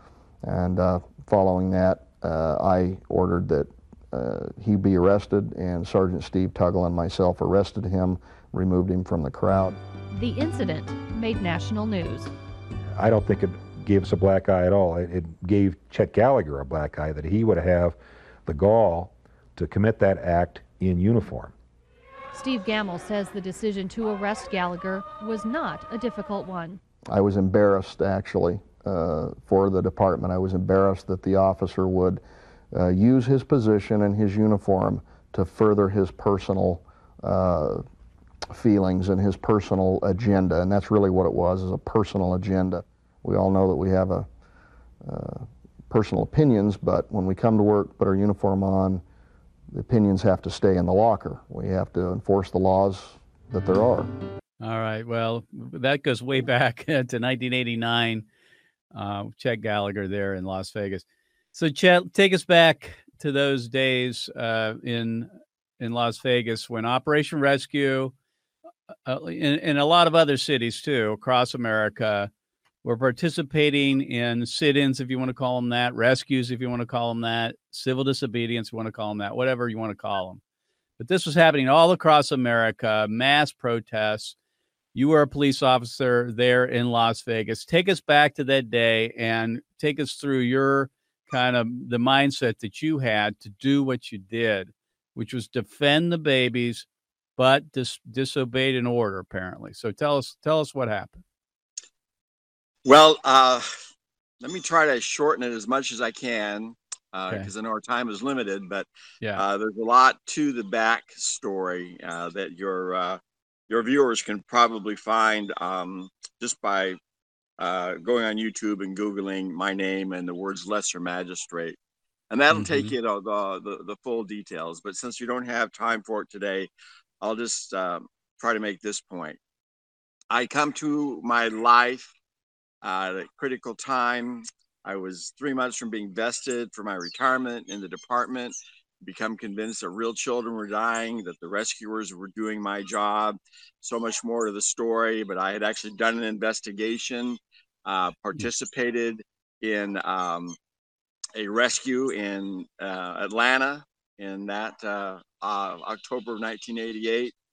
And uh, following that, uh, I ordered that uh, he be arrested, and Sergeant Steve Tuggle and myself arrested him, removed him from the crowd. The incident made national news. I don't think it gave us a black eye at all. It, it gave Chet Gallagher a black eye that he would have the gall to commit that act in uniform. Steve Gamble says the decision to arrest Gallagher was not a difficult one. I was embarrassed, actually, uh, for the department. I was embarrassed that the officer would uh, use his position and his uniform to further his personal uh, feelings and his personal agenda, and that's really what it was, is a personal agenda. We all know that we have a, uh, personal opinions, but when we come to work, put our uniform on, the opinions have to stay in the locker. We have to enforce the laws that there are. All right. Well, that goes way back to 1989. Uh, Chet Gallagher there in Las Vegas. So, Chet, take us back to those days uh, in in Las Vegas when Operation Rescue, uh, in, in a lot of other cities too across America, we're participating in sit ins, if you want to call them that, rescues, if you want to call them that, civil disobedience, you want to call them that, whatever you want to call them. But this was happening all across America, mass protests. You were a police officer there in Las Vegas. Take us back to that day and take us through your kind of the mindset that you had to do what you did, which was defend the babies, but dis- disobeyed an order apparently. So tell us tell us what happened. Well, uh, let me try to shorten it as much as I can because uh, okay. I know our time is limited. But yeah, uh, there's a lot to the back story uh, that your uh, your viewers can probably find um, just by uh, going on YouTube and googling my name and the words "lesser magistrate," and that'll mm-hmm. take you to the, the, the full details. But since you don't have time for it today, I'll just um, try to make this point. I come to my life at a critical time. I was three months from being vested for my retirement in the department. Become convinced that real children were dying, that the rescuers were doing my job. So much more to the story, but I had actually done an investigation, uh, participated in um, a rescue in uh, Atlanta in that uh, uh October of 1988.